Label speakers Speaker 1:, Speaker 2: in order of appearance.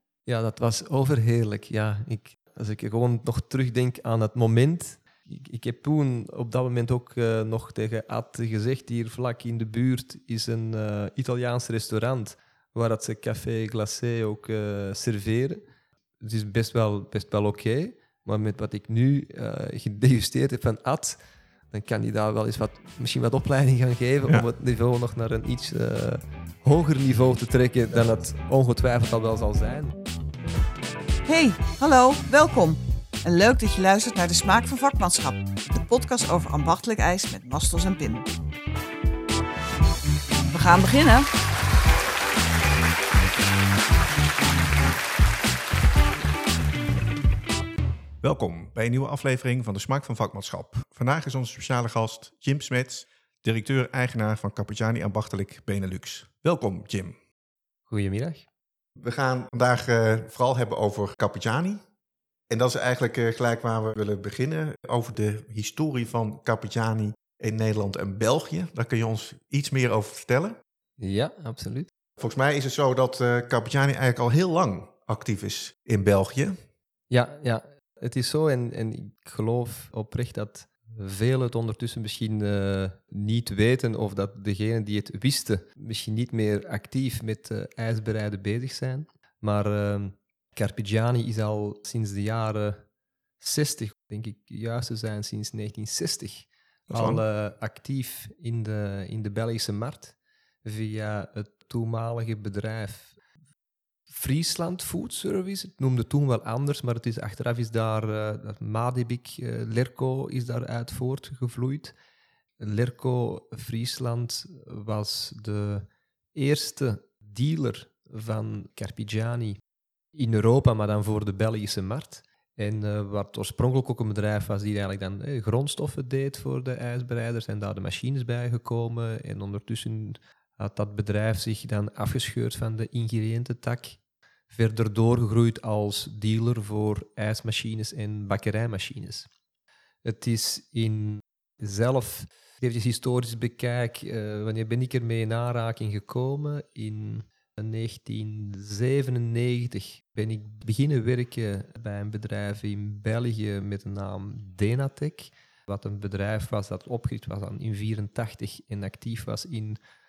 Speaker 1: Ja, dat was overheerlijk. Ja, ik, als ik gewoon nog terugdenk aan het moment. Ik, ik heb toen op dat moment ook uh, nog tegen Ad gezegd: hier vlak in de buurt is een uh, Italiaans restaurant waar dat ze café glacé ook uh, serveren. Het is best wel, best wel oké. Maar met wat ik nu gedegusteerd heb van Ad, dan kan hij daar wel eens wat, misschien wat opleiding gaan geven ja. om het niveau nog naar een iets hoger niveau te trekken dan het ongetwijfeld al wel zal zijn.
Speaker 2: Hey, hallo, welkom. En leuk dat je luistert naar De Smaak van Vakmanschap, de podcast over ambachtelijk ijs met mastels en Pim. We gaan beginnen.
Speaker 3: Welkom bij een nieuwe aflevering van De Smaak van Vakmanschap. Vandaag is onze speciale gast Jim Smets, directeur-eigenaar van Cappuccini Ambachtelijk Benelux. Welkom, Jim.
Speaker 1: Goedemiddag.
Speaker 3: We gaan vandaag uh, vooral hebben over Cappuccini. En dat is eigenlijk uh, gelijk waar we willen beginnen. Over de historie van Cappuccini in Nederland en België. Daar kun je ons iets meer over vertellen.
Speaker 1: Ja, absoluut.
Speaker 3: Volgens mij is het zo dat uh, Cappuccini eigenlijk al heel lang actief is in België.
Speaker 1: Ja, ja. Het is zo. En, en ik geloof oprecht dat velen het ondertussen misschien uh, niet weten of dat degenen die het wisten misschien niet meer actief met uh, ijsbereiden bezig zijn. Maar uh, Carpigiani is al sinds de jaren 60, denk ik juist te zijn, sinds 1960, al actief in de, in de Belgische markt via het toenmalige bedrijf Friesland Food Service. Het noemde toen wel anders, maar het is, achteraf is daar uh, Madibik, uh, Lerco is daaruit voortgevloeid. Lerco Friesland was de eerste dealer van Carpigiani in Europa, maar dan voor de Belgische markt. En uh, wat oorspronkelijk ook een bedrijf was die eigenlijk dan eh, grondstoffen deed voor de ijsbereiders en daar de machines bij gekomen. En ondertussen had dat bedrijf zich dan afgescheurd van de ingrediëntentak verder doorgegroeid als dealer voor ijsmachines en bakkerijmachines. Het is in zelf, even historisch bekijk, uh, wanneer ben ik ermee in aanraking gekomen? In 1997 ben ik beginnen werken bij een bedrijf in België met de naam Denatec. Wat een bedrijf was dat opgericht was in 1984 en actief was in